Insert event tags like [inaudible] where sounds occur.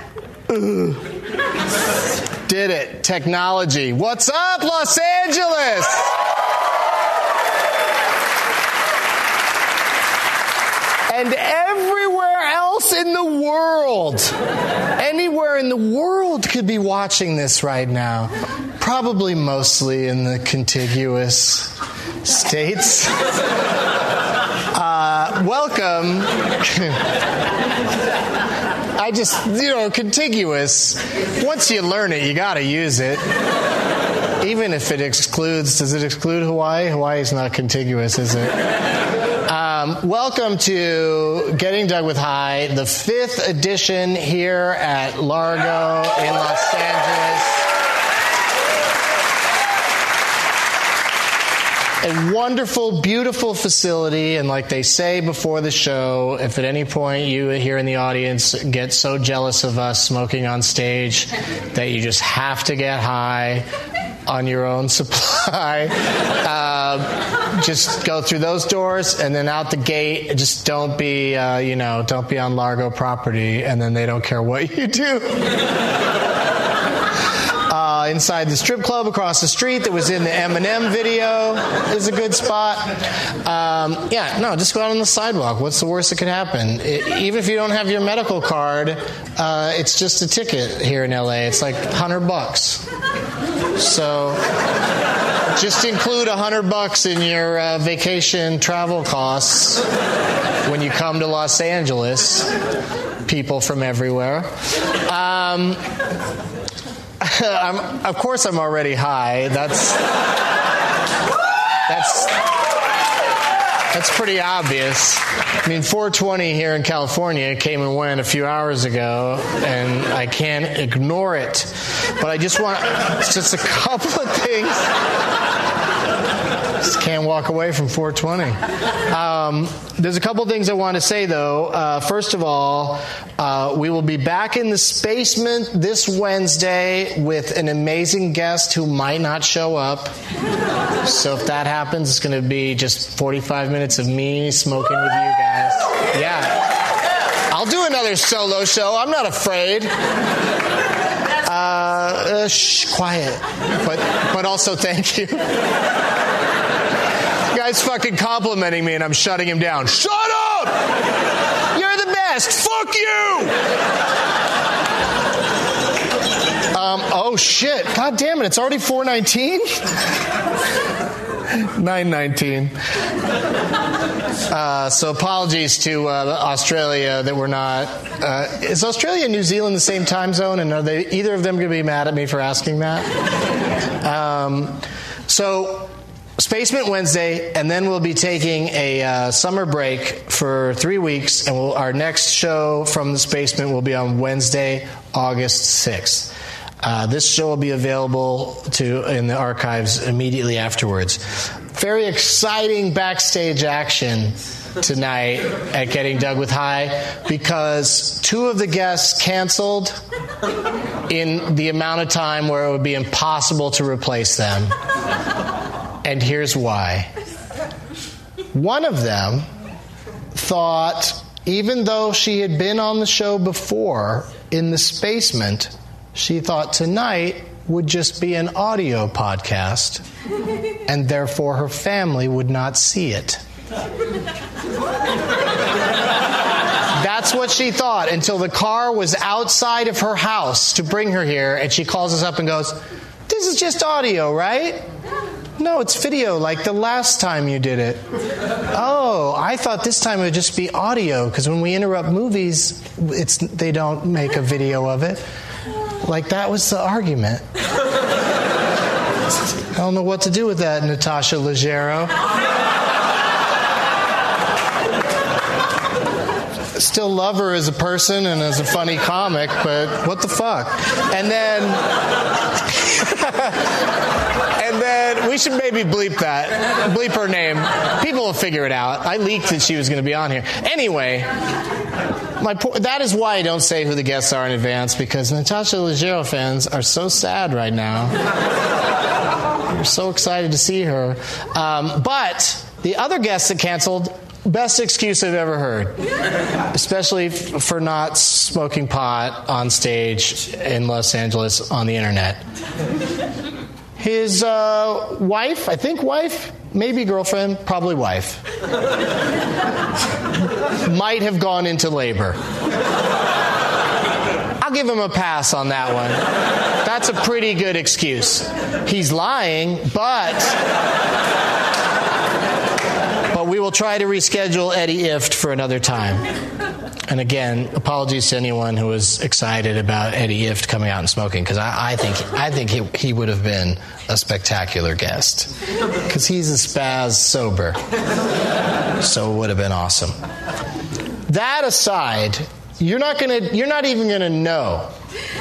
Ugh. Did it. Technology. What's up, Los Angeles? And everywhere else in the world, anywhere in the world could be watching this right now. Probably mostly in the contiguous states. Uh, welcome. I just, you know, contiguous. Once you learn it, you got to use it. Even if it excludes, does it exclude Hawaii? Hawaii's not contiguous, is it? Um, welcome to Getting Dug with High, the fifth edition here at Largo in Los Angeles. a wonderful, beautiful facility. And like they say before the show, if at any point you here in the audience get so jealous of us smoking on stage that you just have to get high on your own [laughs] supply, uh, just go through those doors and then out the gate. Just don't be, uh, you know, don't be on Largo property, and then they don't care what you do. Uh, inside the strip club across the street that was in the Eminem video is a good spot. Um, yeah, no, just go out on the sidewalk. What's the worst that could happen? It, even if you don't have your medical card, uh, it's just a ticket here in LA. It's like hundred bucks. So just include a hundred bucks in your uh, vacation travel costs when you come to Los Angeles. People from everywhere. Um, [laughs] I'm, of course, I'm already high. That's that's that's pretty obvious. I mean, 420 here in California came and went a few hours ago, and I can't ignore it. But I just want just a [laughs] couple of things. Just can't walk away from 420. Um, there's a couple things I want to say, though. Uh, first of all, uh, we will be back in the basement this Wednesday with an amazing guest who might not show up. so if that happens, it's going to be just 45 minutes of me smoking with you guys. Yeah. I'll do another solo show. I'm not afraid. Uh, shh, quiet. But, but also, thank you. guy's fucking complimenting me and I'm shutting him down. Shut up! You're the best! Fuck you! Um, oh shit. God damn it, it's already 419? 919. Uh, so apologies to uh, Australia that we're not. Uh, is Australia and New Zealand the same time zone? And are they either of them going to be mad at me for asking that? Um, so Spacement Wednesday, and then we'll be taking a uh, summer break for three weeks, and we'll, our next show from the Spacement will be on Wednesday, August 6th. Uh, this show will be available to in the archives immediately afterwards. Very exciting backstage action tonight at Getting Dug with High because two of the guests canceled in the amount of time where it would be impossible to replace them. And here's why. One of them thought, even though she had been on the show before in the spacement, she thought tonight would just be an audio podcast, and therefore her family would not see it. That's what she thought until the car was outside of her house to bring her here, and she calls us up and goes, This is just audio, right? No, it's video, like the last time you did it. Oh, I thought this time it would just be audio, because when we interrupt movies, it's, they don't make a video of it. Like, that was the argument. I don't know what to do with that, Natasha Leggero. Still love her as a person and as a funny comic, but what the fuck? And then. [laughs] And then we should maybe bleep that. Bleep her name. People will figure it out. I leaked that she was going to be on here. Anyway, my po- that is why I don't say who the guests are in advance because Natasha Leggero fans are so sad right now. We're so excited to see her. Um, but the other guests that canceled Best excuse I've ever heard, especially f- for not smoking pot on stage in Los Angeles on the internet. His uh, wife, I think wife, maybe girlfriend, probably wife, [laughs] might have gone into labor. I'll give him a pass on that one. That's a pretty good excuse. He's lying, but. But we will try to reschedule Eddie Ift for another time. And again, apologies to anyone who was excited about Eddie Ift coming out and smoking, because I, I think I think he, he would have been a spectacular guest, because he's a spaz sober, so it would have been awesome. That aside, you're not gonna you're not even gonna know